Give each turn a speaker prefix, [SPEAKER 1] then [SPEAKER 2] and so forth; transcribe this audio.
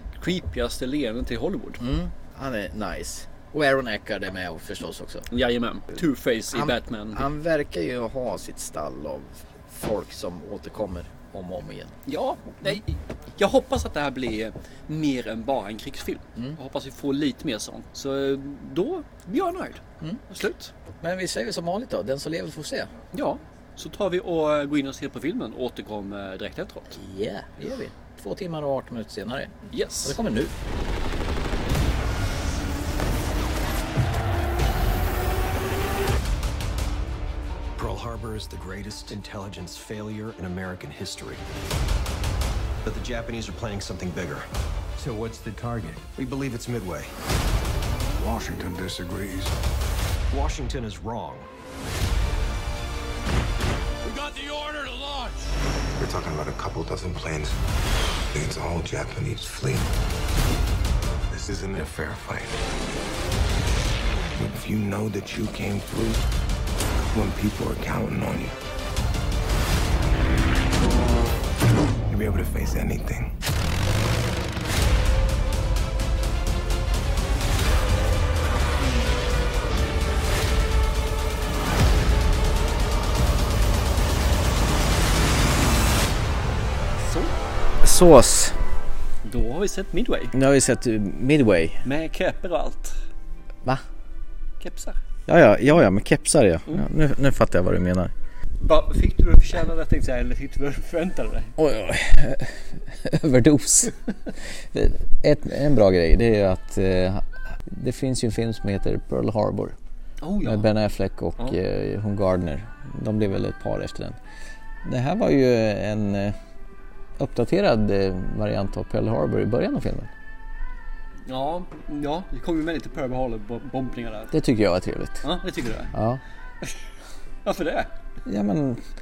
[SPEAKER 1] creepigaste leendet i Hollywood.
[SPEAKER 2] Mm. Han är nice. Och Aaron Eckhart är med förstås också. Mm.
[SPEAKER 1] Jajamän. Two-Face i Batman.
[SPEAKER 2] han verkar ju ha sitt stall av folk som återkommer om och om igen.
[SPEAKER 1] Ja, nej. Jag hoppas att det här blir mer än bara en krigsfilm. Jag hoppas vi får lite mer sånt. Så eh, då blir jag nöjd. Slut.
[SPEAKER 2] Men vi säger som vanligt då, den som lever får se.
[SPEAKER 1] Ja, så tar vi och eh, går in och ser på filmen och återkommer direkt efteråt.
[SPEAKER 2] Ja, yeah, det gör vi. Två timmar och 18 minuter senare. Och det
[SPEAKER 1] Yes.
[SPEAKER 2] kommer nu.
[SPEAKER 3] Pearl Harbor is the greatest intelligence failure in American history. But the Japanese are planning something bigger.
[SPEAKER 4] So what's the target?
[SPEAKER 3] We believe it's Midway.
[SPEAKER 4] Washington disagrees.
[SPEAKER 3] Washington is wrong.
[SPEAKER 5] We're talking about a couple dozen planes against a whole Japanese fleet. This isn't a fair fight. If you know that you came through when people are counting on you, you'll be able to face anything.
[SPEAKER 1] Så,
[SPEAKER 2] Sås.
[SPEAKER 1] då har vi sett Midway.
[SPEAKER 2] Nu har vi sett Midway.
[SPEAKER 1] Med käpor och allt.
[SPEAKER 2] Va?
[SPEAKER 1] Kepsar.
[SPEAKER 2] Ja, ja, ja, ja med kepsar ja. ja nu, nu fattar jag vad du menar.
[SPEAKER 1] Va, fick du det du förtjänade tänkte jag säga, eller fick du vad du förväntade dig?
[SPEAKER 2] Oj, oj. Överdos. Ett, en bra grej det är ju att eh, det finns ju en film som heter Pearl Harbor
[SPEAKER 1] Oh
[SPEAKER 2] med Ben Affleck och
[SPEAKER 1] Ja.
[SPEAKER 2] eh, hon Gardner. De blev väl ett par efter den. Det här var ju en eh, uppdaterad eh, variant av Pearl Harbor i början av filmen.
[SPEAKER 1] Ja, ja, det kom ju med lite Pearl Harbor-bombningar där.
[SPEAKER 2] Det tycker jag var trevligt.
[SPEAKER 1] Ja, det tycker du?
[SPEAKER 2] Ja,
[SPEAKER 1] Varför det?
[SPEAKER 2] ja men